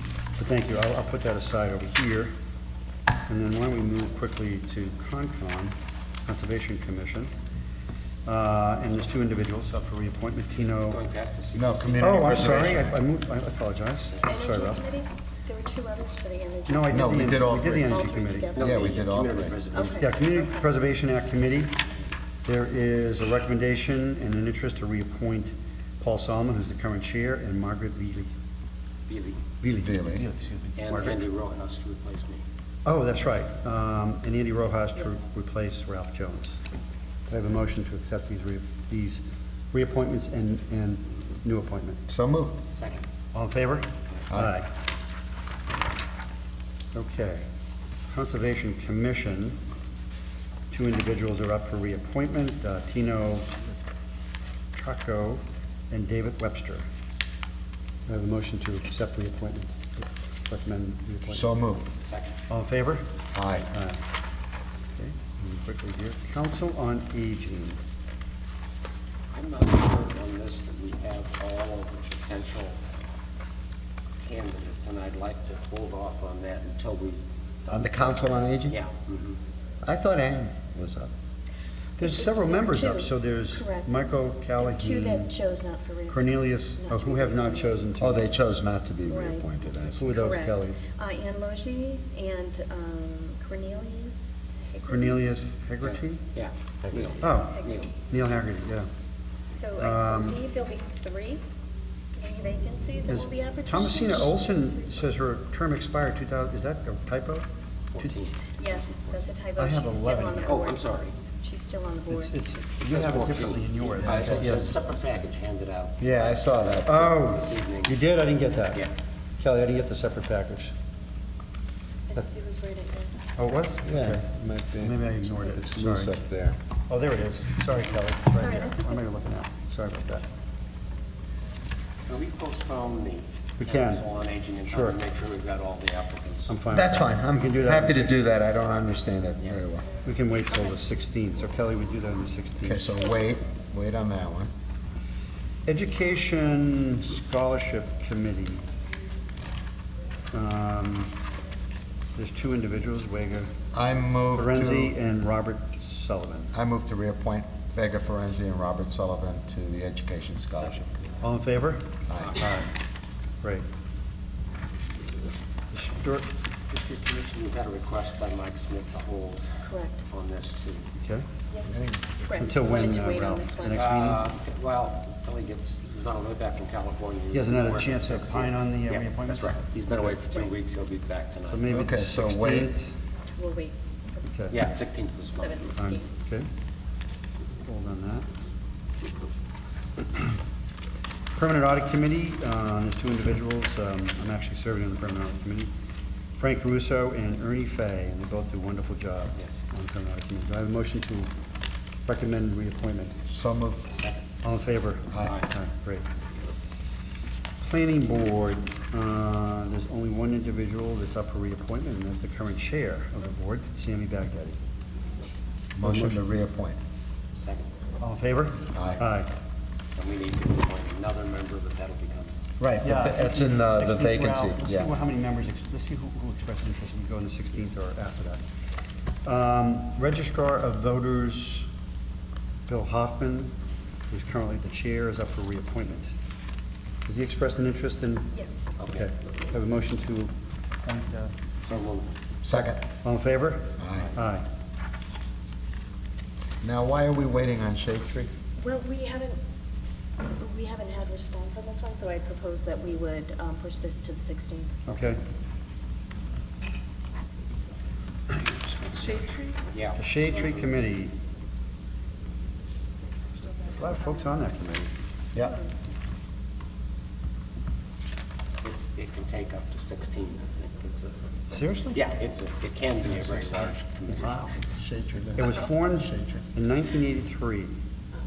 So thank you. I'll, I'll put that aside over here. And then why don't we move quickly to Concom, Conservation Commission. Uh, And there's two individuals up for reappointment, Tino. Going past the No, CPC. community Oh, I'm preservation. sorry. I I moved, I apologize. Sorry, Energy Ralph. Committee? There were two others for the Energy. No, I did No, the, we en- did all we did the three. All Energy three Committee. together. No, Yeah, the we did all community three. preservation. Okay. Yeah, Community Preservation Act Committee, there is a recommendation and an interest to reappoint Paul Solomon, who's the current chair, and Margaret Veely. Beely. Veely. Really? And Margaret. Andy Rojas to replace me. Oh, that's right. Um, And Andy Rojas to replace Ralph Jones. Do I have a motion to accept these, re- these reappointments and, and new appointment? So moved. Second. All in favor? Aye. Okay. Conservation Commission, two individuals are up for reappointment, uh, Tino Chaco and David Webster. Do I have a motion to accept reappointment, recommend reappointment? So moved. Second. All in favor? Aye. Aye. Okay, and quickly here, Council on Aging. I'm not sure on this that we have all of the potential candidates, and I'd like to hold off on that until we, On the Council on Aging? yeah. mhm. I thought Ann was up. There's several members Two. up, so there's Correct. Michael Callahan. Two that chose not for reappointment. Cornelius, Not oh, to who be have not chosen to. Oh, they chose not to be Right. reappointed, I see. Who are those, Correct. Kelly? Uh, Ann Logie and um, Cornelius. Hickman. Cornelius Hegarty? Yeah, Neil, Oh, Neil. Neil Hegarty, yeah. So I Um, believe there'll be three, three vacancies that Is will be advertised. Thomasina Olson says her term expired 2000, is that a typo? Fourteen. Yes, that's a typo. I have She's still 11. on the Oh, I'm board. sorry. She's still on the board. It's, it's, It you says have it 14. differently in yours. Uh, It's it's Yeah. a separate package handed out Yeah, I saw that. Oh, this evening. you did? I didn't get that. Yeah. Kelly, I didn't get the separate package. It's- It was right at the, Oh, it was? Yeah, Okay. might be. Maybe I ignored it, It's sorry. loose up there. Oh, there it is. Sorry, Kelly. It's right Sorry, here. that's What am I okay. looking at? Sorry about that. Can we postpone the We can. council on aging and Sure. Um. try to make sure we've got all the applicants? I'm fine. with That's that. fine, I'm We can do that. on happy the to do that, I don't understand it very well. We can wait till the 16th, so Kelly, we do that on the Okay, 16th. so wait, wait on that one. Education Scholarship Committee. Um, There's two individuals, Wega I move Ferenzi to, and Robert Sullivan. I move to reappoint Vega Ferenzi and Robert Sullivan to the Education Scholarship. All in favor? Aye. Great. Histor- Mr. Commissioner, we've had a request by Mike Smith to hold correct, on this too. Okay, correct. Until when, Wanted to uh, wait on Ralph? this The one. next- Uh, Well, until he gets, he was on the way back from California. He hasn't had a Working chance to six opine years. on the, uh, Yeah, reappointments? That's right. He's been away for two weeks. He'll be back so tonight. maybe the Okay, so wait. 16th? We'll wait. Okay. Yeah, 16th was fine. Seven Um, sixteen. Okay. Hold on that. Permanent Audit Committee, uh, there's two individuals, um, I'm actually serving on the Permanent Audit Committee, Frank Russo and Ernie Fay, and they both do a wonderful job Yes. on the Permanent Audit Committee. Do I have a motion to recommend reappointment? So moved. All in favor? Aye. Great. Planning Board, uh, there's only one individual that's up for reappointment, and that's the current chair of the board, Sammy Baghdadi. Oh, Motion to reappoint. Second. All in favor? Aye. Aye. And we need to appoint another member, but that'll be coming. Right, Yeah, I think that's in the the 16th, well, vacancy, Let's see yeah. what- how many members, ex- let's see who who expressed interest, and we go on the 16th or after that. Um, Registrar of Voters, Bill Hoffman, who's currently the chair, is up for reappointment. Has he expressed an interest in? Yes. Okay, have a motion to appoint, uh, So we'll, Second. all in favor? Aye. Aye. Now, why are we waiting on Shade Tree? Well, we haven't, we haven't had response on this one, so I propose that we would um, push this to the 16th. Okay, Shade tree? yeah. the Shade Tree Committee. A lot of folks on that committee. Yep. It's, it can take up to 16, I think. It's a, Seriously? yeah, it's a, it can be a very large committee. Shade Tree. It was formed Shade Tree. in 1983.